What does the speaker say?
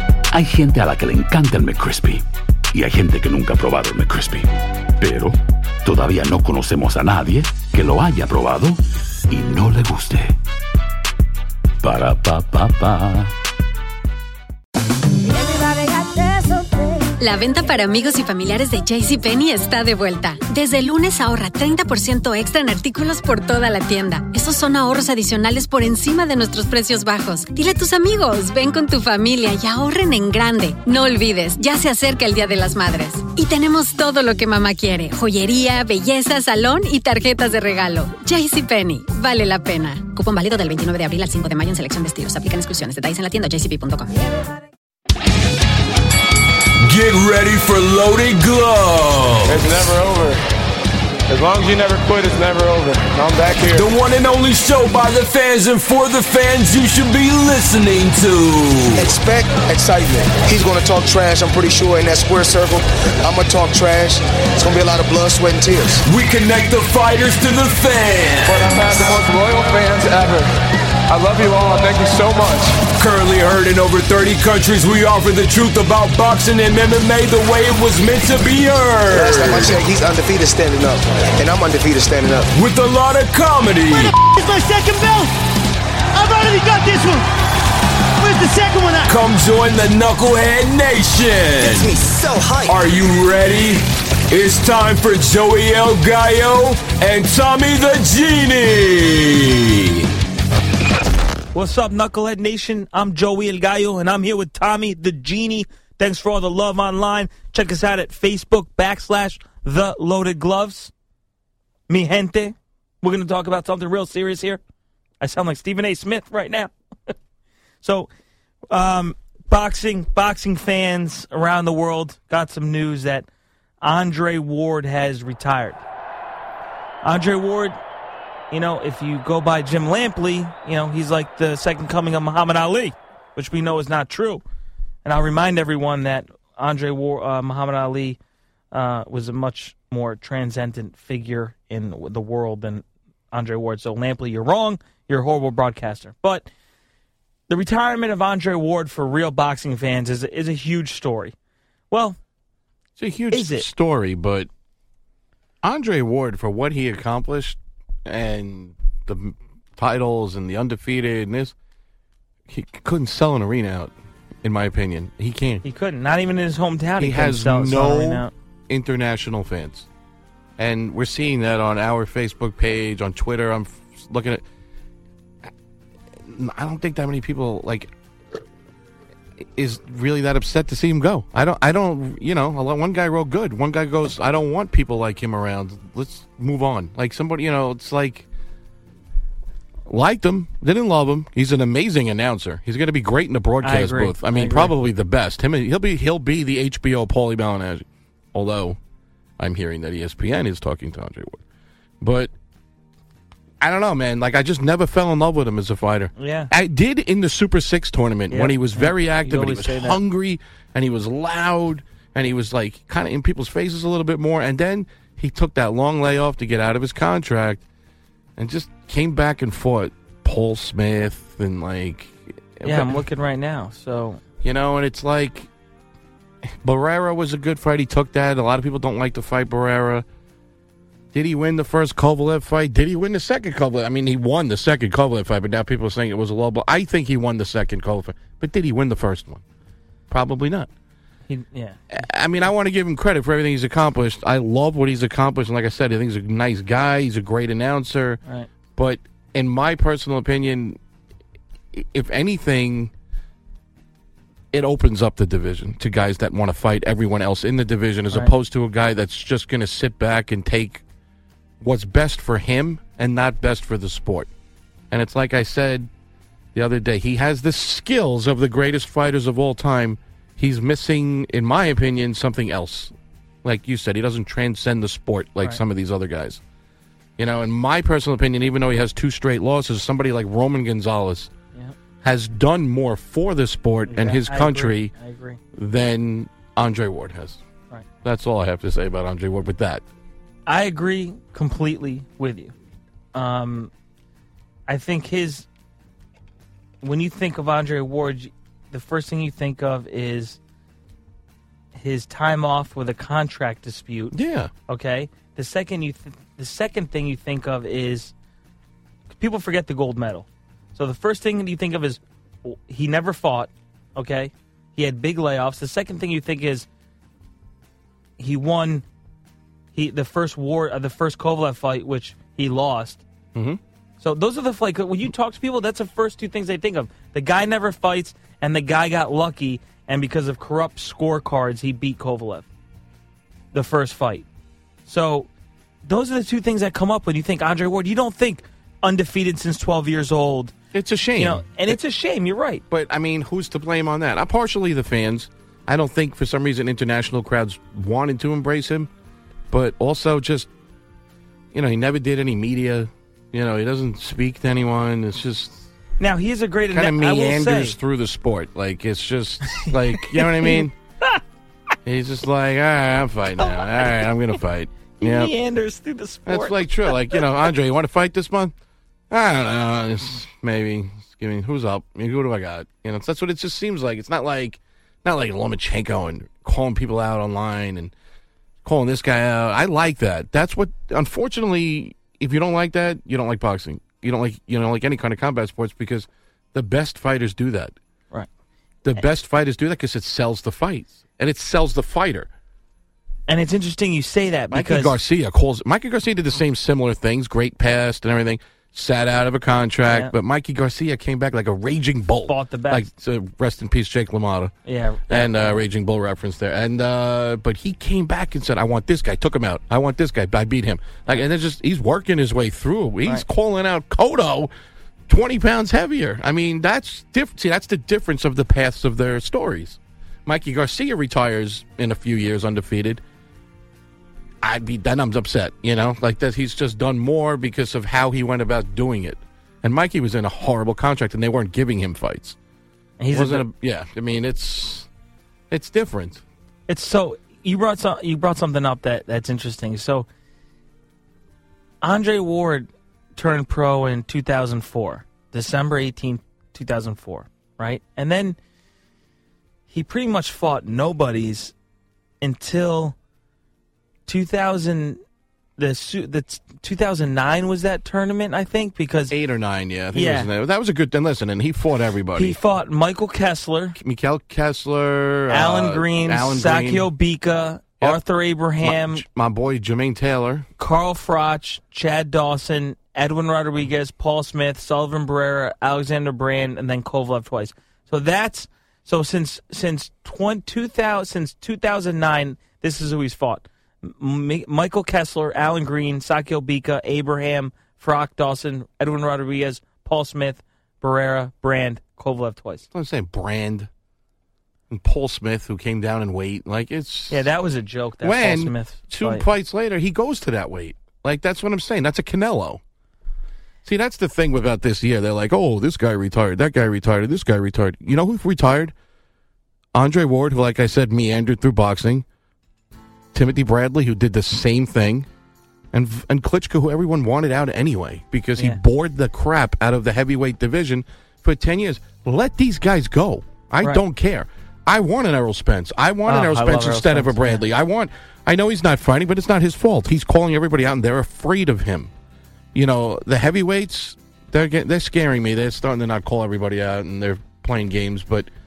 Hay gente a la que le encanta el McCrispy y hay gente que nunca ha probado el McCrispy. Pero todavía no conocemos a nadie que lo haya probado y no le guste. Para pa pa pa. La venta para amigos y familiares de JCPenney está de vuelta. Desde lunes ahorra 30% extra en artículos por toda la tienda. Esos son ahorros adicionales por encima de nuestros precios bajos. Dile a tus amigos, ven con tu familia y ahorren en grande. No olvides, ya se acerca el Día de las Madres. Y tenemos todo lo que mamá quiere: joyería, belleza, salón y tarjetas de regalo. JCPenney, vale la pena. Cupón válido del 29 de abril al 5 de mayo en selección de estilos. Aplican exclusiones. Detalles en la tienda jcp.com. Get ready for Loaded Glove. It's never over. As long as you never quit, it's never over. I'm back here. The one and only show by the fans and for the fans you should be listening to. Expect excitement. He's going to talk trash, I'm pretty sure, in that square circle. I'm going to talk trash. It's going to be a lot of blood, sweat, and tears. We connect the fighters to the fans. But I've had the most loyal fans ever. I love you all. Thank you so much. Currently heard in over 30 countries, we offer the truth about boxing and MMA the way it was meant to be heard. Last time I checked, he's undefeated standing up. And I'm undefeated standing up. With a lot of comedy. Where the f- is my second belt? I've already got this one. Where's the second one at? Come join the Knucklehead Nation. Gets me so hyped. Are you ready? It's time for Joey El Gallo and Tommy the Genie. What's up, Knucklehead Nation? I'm Joey El Gallo, and I'm here with Tommy the Genie. Thanks for all the love online. Check us out at Facebook backslash The Loaded Gloves. Mi gente. We're going to talk about something real serious here. I sound like Stephen A. Smith right now. so, um, boxing, boxing fans around the world got some news that Andre Ward has retired. Andre Ward you know, if you go by Jim Lampley, you know, he's like the second coming of Muhammad Ali, which we know is not true. And I'll remind everyone that Andre War, uh, Muhammad Ali uh, was a much more transcendent figure in the world than Andre Ward. So, Lampley, you're wrong. You're a horrible broadcaster. But the retirement of Andre Ward for real boxing fans is, is a huge story. Well, it's a huge story, but Andre Ward, for what he accomplished, and the titles and the undefeated and this, he couldn't sell an arena out. In my opinion, he can't. He couldn't. Not even in his hometown. He, He, has sell- sell an arena no international fans, and we're seeing that on our Facebook page, on Twitter. I'm looking at. I don't think that many people like is really that upset to see him go. I don't. I don't. You know, a lot- one guy wrote good. One guy goes, "I don't want people like him around. Let's move on." Like somebody, you know, it's like liked him, didn't love him. He's an amazing announcer. He's going to be great in the broadcast agree. booth. I I mean, agree. probably the best. Him, he'll be he'll be the HBO Paulie Malignaggi. Although, I'm hearing that ESPN is talking to Andre Ward, but. I don't know, man. Like I just never fell in love with him as a fighter. Yeah. I did in the Super Six tournament Yeah. when he was very You active and he was say that. hungry and he was loud and he was like kind of in people's faces a little bit more. And then he took that long layoff to get out of his contract and just came back and fought Paul Smith and like Yeah, I'm looking right now. So you know, and it's like Barrera was a good fight. He took that. A lot of people don't like to fight Barrera. Did he win the first Kovalev fight? Did he win the second Kovalev? I mean, he won the second Kovalev fight, but now people are saying it was a low blow. I think he won the second Kovalev fight, but did he win the first one? Probably not. He, yeah. I mean, I want to give him credit for everything he's accomplished. I love what he's accomplished, and like I said, I think he's a nice guy. He's a great announcer. Right. But in my personal opinion, if anything, it opens up the division to guys that want to fight everyone else in the division, as Right. opposed to a guy that's just going to sit back and take what's best for him and not best for the sport. And it's like I said the other day, he has the skills of the greatest fighters of all time. He's missing, in my opinion, something else. Like you said, he doesn't transcend the sport like Right. some of these other guys. You know, in my personal opinion, even though he has two straight losses, somebody like Roman Gonzalez Yeah. has done more for the sport and Yeah, his I country agree. I agree. than Andre Ward has. Right. That's all I have to say about Andre Ward with that. I agree completely with you. Um, I think his when you think of Andre Ward, the first thing you think of is his time off with a contract dispute. Yeah. Okay. The second you th- the second thing you think of is people forget the gold medal. So the first thing that you think of is he never fought. Okay. He had big layoffs. The second thing you think is he won he the first war uh, the first Kovalev fight which he lost. Mm-hmm. So those are the like when you talk to people, that's the first two things they think of. The guy never fights, and the guy got lucky, and because of corrupt scorecards, he beat Kovalev. The first fight. So those are the two things that come up when you think Andre Ward. You don't think undefeated since twelve years old. It's a shame. You know, and it's a shame. You're right. But I mean, who's to blame on that? I'm partially the fans. I don't think for some reason international crowds wanted to embrace him, but also just you know he never did any media. You know he doesn't speak to anyone. It's just Now he is a great. kind of meanders through the sport. Like it's just like you know what I mean. He's just like, all right, I'm fighting now. All right, I'm gonna fight. He Yeah, meanders through the sport. that's like true. Like you know, Andre, you want to fight this month? I don't know. It's maybe. Give me who's up. I mean, who do I got? You know, that's what it just seems like. It's not like not like Lomachenko and calling people out online and calling this guy out. I like that. That's what. Unfortunately, if you don't like that, you don't like boxing. You don't like you don't like any kind of combat sports because the best fighters do that. Right. The best fighters do that because it sells the fights and it sells the fighter. And it's interesting you say that because Garcia calls. Mikey Garcia did the same similar things. Great past and everything. Sat out of a contract, Yeah. but Mikey Garcia came back like a raging bull. Fought the best. Like so rest in peace, Jake LaMotta. yeah, And uh, Raging Bull reference there, and uh, but he came back and said, "I want this guy." Took him out. I want this guy. I beat him. Like, and it's just he's working his way through. He's Right. calling out Kodo, twenty pounds heavier. I mean, that's different. See, that's the difference of the paths of their stories. Mikey Garcia retires in a few years undefeated. I'd be then I'm upset, you know, like that he's just done more because of how he went about doing it. And Mikey was in a horrible contract, and they weren't giving him fights. he's wasn't a, yeah. I mean, it's it's different. It's so you brought some you brought something up that that's interesting. So Andre Ward turned pro in 2004, December 18th, 2004, right? And then he pretty much fought nobodies until 2000 the the 2009 was that tournament I think because eight or nine, yeah, I think Yeah. it was that was a good. Then listen, and he fought everybody. he fought Michael Kessler, Mikael Kessler, Alan uh, Green, Alan Sakio Green, Bika, Yep. Arthur Abraham, my, my boy Jermaine Taylor. Carl Froch, Chad Dawson, Edwin Rodriguez, Paul Smith, Sullivan Barrera, Alexander Brand, and then Kovalev twice. So that's so since since 20, 2000 since 2009, this is who he's fought. M- Michael Kessler, Alan Green, Sakio Bika, Abraham, Froch Dawson, Edwin Rodriguez, Paul Smith, Barrera, Brand, Kovalev twice. I'm saying Brand and Paul Smith, who came down in weight. Like it's Yeah, that was a joke. That when Paul Smith two fight. fights later he goes to that weight. Like that's what I'm saying. That's a Canelo. See, that's the thing about this year. They're like, oh, this guy retired, that guy retired, this guy retired. You know who retired? Andre Ward, who, like I said, meandered through boxing. Timothy Bradley, who did the same thing. And, and Klitschko, who everyone wanted out anyway because he Yeah. bored the crap out of the heavyweight division for 10 years. Let these guys go. I Right. don't care. I want an Errol Spence. I want Oh, an ah, Errol Spence Errol instead of a Spence, Bradley. I want. I know he's not fighting, but it's not his fault. He's calling everybody out, and they're afraid of him. You know, the heavyweights they're get, they're scaring me. They're starting to not call everybody out, and they're playing games. But